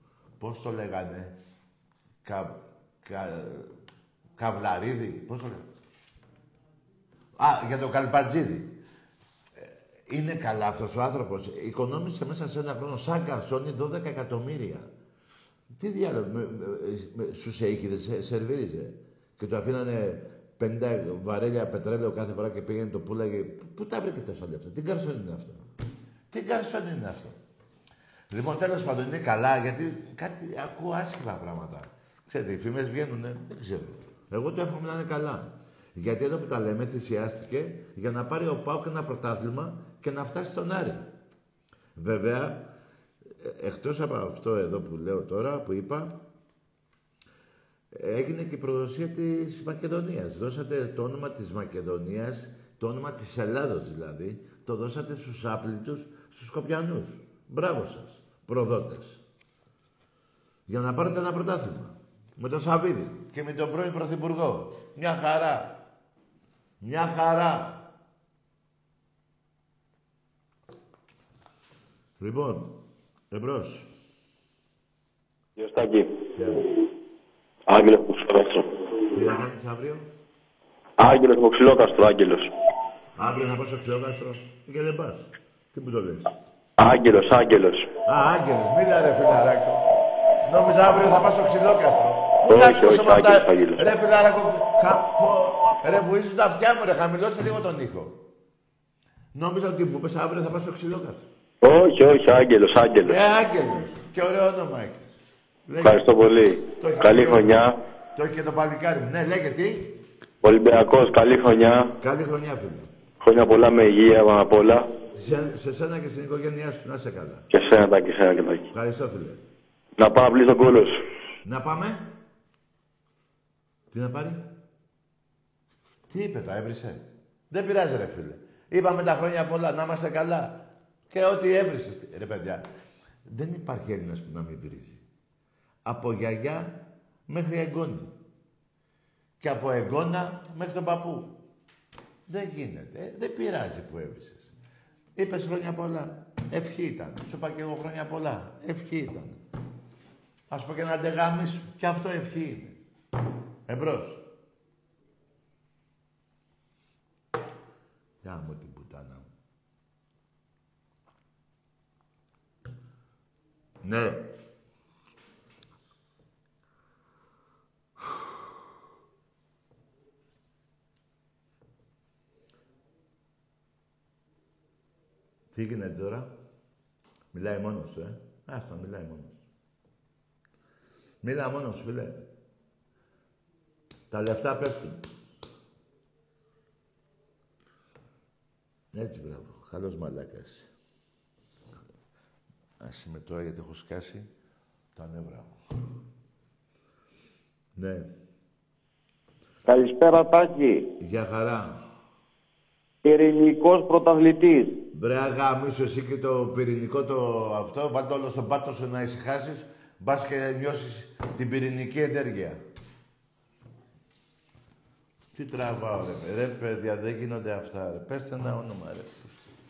Πώς το λέγανε, κα, κα, Καβλαρίδη, πώς το λέγανε. Α, για τον Καλπατζίδη. Ε, Είναι καλά αυτός ο άνθρωπος. Οικονόμησε μέσα σε ένα χρόνο σαν Καρσόνι 12 εκατομμύρια. Τι διάλογο, με, με, με, στους αίκηδες σε, σερβίριζε. Και το αφήνανε 50 βαρέλια πετρέλαιο κάθε φορά και πήγαινε το πουλάγε. Πού- Πού τα βρήκε τόσο λεφτά, τι καρσόν είναι αυτό; Τι καρσόν είναι αυτό; Λοιπόν, τέλος πάντων, είναι καλά, γιατί κάτι ακούω άσχημα πράγματα. Ξέρετε, οι φήμες βγαίνουν, δεν ξέρω. Εγώ το εύχομαι να είναι καλά. Γιατί εδώ που τα λέμε, θυσιάστηκε για να πάρει ο Πάουκ ένα πρωτάθλημα και να φτάσει στον Άρη. Βέβαια, ε, εκτός από αυτό εδώ που λέω τώρα, που είπα, έγινε και η προδοσία της Μακεδονίας. Δώσατε το όνομα της Μακεδονίας, το όνομα της Ελλάδος δηλαδή, το δώσατε στους άπλητους, στους Σκοπιανούς. Μπράβο σας, προδότες. Για να πάρετε ένα πρωτάθλημα. Με τον Σαββίδη και με τον πρώην Πρωθυπουργό. Μια χαρά. Μια χαρά. Λοιπόν, εμπρός. Γιωστάκη. Γεια. Άγγελος από Ξυλόκαστρο. Τι θα κάνεις αύριο; Άγγελος από Ξυλόκαστρο, Άγγελος. Αύριο θα πάω στο ξυλόκαστρος και δεν πας. Τι μου το λες; Άγγελος, Άγγελος. Α, Άγγελος, μίλα ρε φιλαράκο. Νόμιζα αύριο θα πάω στο ξυλόκαστρο. Όχι, Να ακούσω όχι, με αυτά. Άγγελος, Άγγελος. Ρε φιλαράκο, χα... πω. ρε βουίζουν τα αυτιά μου ρε, χαμηλώστε λίγο τον ήχο. Νόμιζα ότι μου πες αύριο θα πάω στο ξυλόκαστρο. Όχι, όχι, Άγγελος, Άγγελος. Ε, Άγγελος. Και ωραίο όνομα έχεις. Λέγε. Ευχαριστώ πολύ. Το έχει Καλή πει ο- χρονιά. Το έχει και το παλικάρι μου. Ναι, λέγε τι. Ολυμπιακός, καλή χρονιά. Καλή χρονιά, φίλε. Χρόνια πολλά με υγεία, πάνω απ' όλα. Σε, σε σένα και στην οικογένειά σου, να είσαι καλά. Και σένα, Τάκη, σένα και Τάκη. Ευχαριστώ, φίλε. Να πάω να πλήσω τον κόλος σου. Να πάμε. Τι να πάρει; Τι είπε, τα έβρισε; Δεν πειράζει, ρε φίλε. Είπαμε τα χρόνια πολλά, να είμαστε καλά. Και ό,τι έβρισε. Ρε παιδιά, δεν υπάρχει Έλληνας που να μην βρίζει. Από γιαγιά μέχρι εγγόνι. Και από εγγόνα μέχρι τον παππού. Δεν γίνεται. Ε, δεν πειράζει που έβρισες. Είπες χρόνια πολλά. Ευχή ήταν. Σου είπα και εγώ χρόνια πολλά. Ευχή ήταν. Ας πω και να ντεγάμι σου. Και αυτό ευχή είναι. Εμπρός. Για μου την πουτάνα μου. Ναι. Τι γίνεται τώρα; Μιλάει μόνος του, ε; Άστο, μιλάει μόνος του. Μίλα μόνος σου, φίλε. Τα λεφτά πέφτουν. Έτσι, μπράβο. Καλός μαλάκας. Άσε με τώρα γιατί έχω σκάσει τα νεύρα μου. Ναι. Καλησπέρα Τάκη. Για χαρά. Ειρηνικός πρωταθλητής. Μπρε αγάμισου εσύ και το πυρηνικό το αυτό, βάλτε όλο στον πάτο σου να ησυχάσεις, μπας και νιώσεις την πυρηνική ενέργεια. Τι τραβάω ρε, ρε παιδιά, δεν γίνονται αυτά ρε. Πέστε ένα όνομα ρε.